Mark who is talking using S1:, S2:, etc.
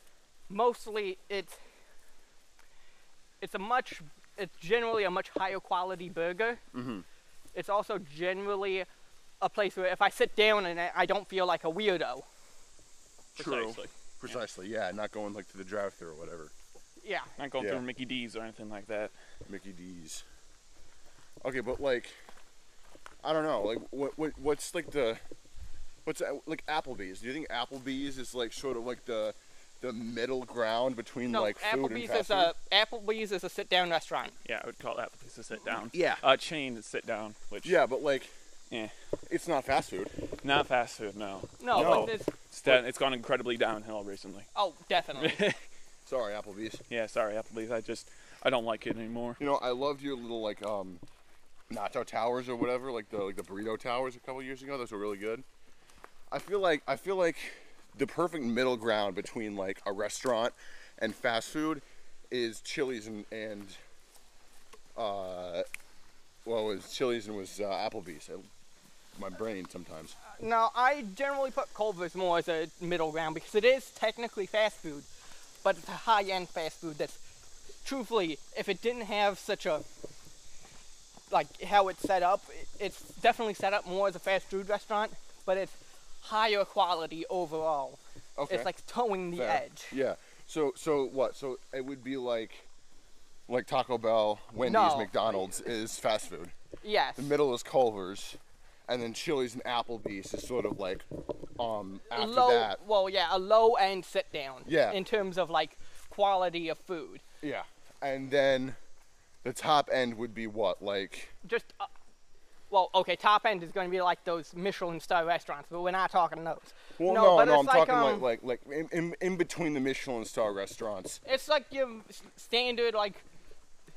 S1: mostly it's it's a much it's generally a much higher quality burger. Mm-hmm. It's also generally a place where if I sit down and I- I don't feel like a weirdo.
S2: Precisely.
S3: Precisely. Yeah. Not going like to the drive-through or whatever.
S1: Yeah.
S2: Not going
S3: Yeah.
S2: through Mickey D's or anything like that.
S3: Mickey D's. Okay, but like, I don't know. Like, what, what what's like the, what's uh, like Applebee's? Do you think Applebee's is like sort of like the, the middle ground between
S1: No,
S3: like food and
S1: Applebee's
S3: fast
S1: is uh, a Applebee's is a sit down restaurant.
S2: Yeah, I would call that place a sit down.
S3: Yeah.
S2: Uh, chain is sit down, which
S3: food? Yeah, but like,
S2: eh,
S3: it's not fast food.
S2: not fast food. No.
S1: No,
S3: No.
S1: but it's
S2: It's, done- it's gone incredibly downhill recently.
S1: oh definitely.
S3: Sorry, Applebee's.
S2: Yeah, sorry, Applebee's. I just I don't like it anymore.
S3: You know, I loved your little like um, nacho towers or whatever, like the like the burrito towers a couple years ago. Those were really good. I feel like I feel like the perfect middle ground between like a restaurant and fast food is Chili's and and uh, well, it was Chili's and was uh, Applebee's. I, my brain sometimes.
S1: No, I generally put Culver's more as a middle ground because it is technically fast food, but it's a high end fast food that's, truthfully, if it didn't have such a, like how it's set up, it- it's definitely set up more as a fast food restaurant, but it's higher quality overall.
S3: Okay.
S1: It's like towing the
S3: Fair.
S1: edge.
S3: Yeah. So so what? So it would be like like Taco Bell, Wendy's,
S1: No.
S3: McDonald's is fast food.
S1: Yes.
S3: The middle is Culver's, and then Chili's and Applebee's is sort of like um after
S1: low,
S3: that.
S1: well, yeah, a low end sit down.
S3: Yeah.
S1: In terms of like quality of food,
S3: Yeah. And then the top end would be what? Like
S1: just. Uh, well, okay, top end is going to be like those Michelin star restaurants, but we're not talking those.
S3: well no, no,
S1: but
S3: I'm
S1: it's
S3: talking
S1: um,
S3: like like like in, in, in between the Michelin star restaurants.
S1: It's like your s- standard like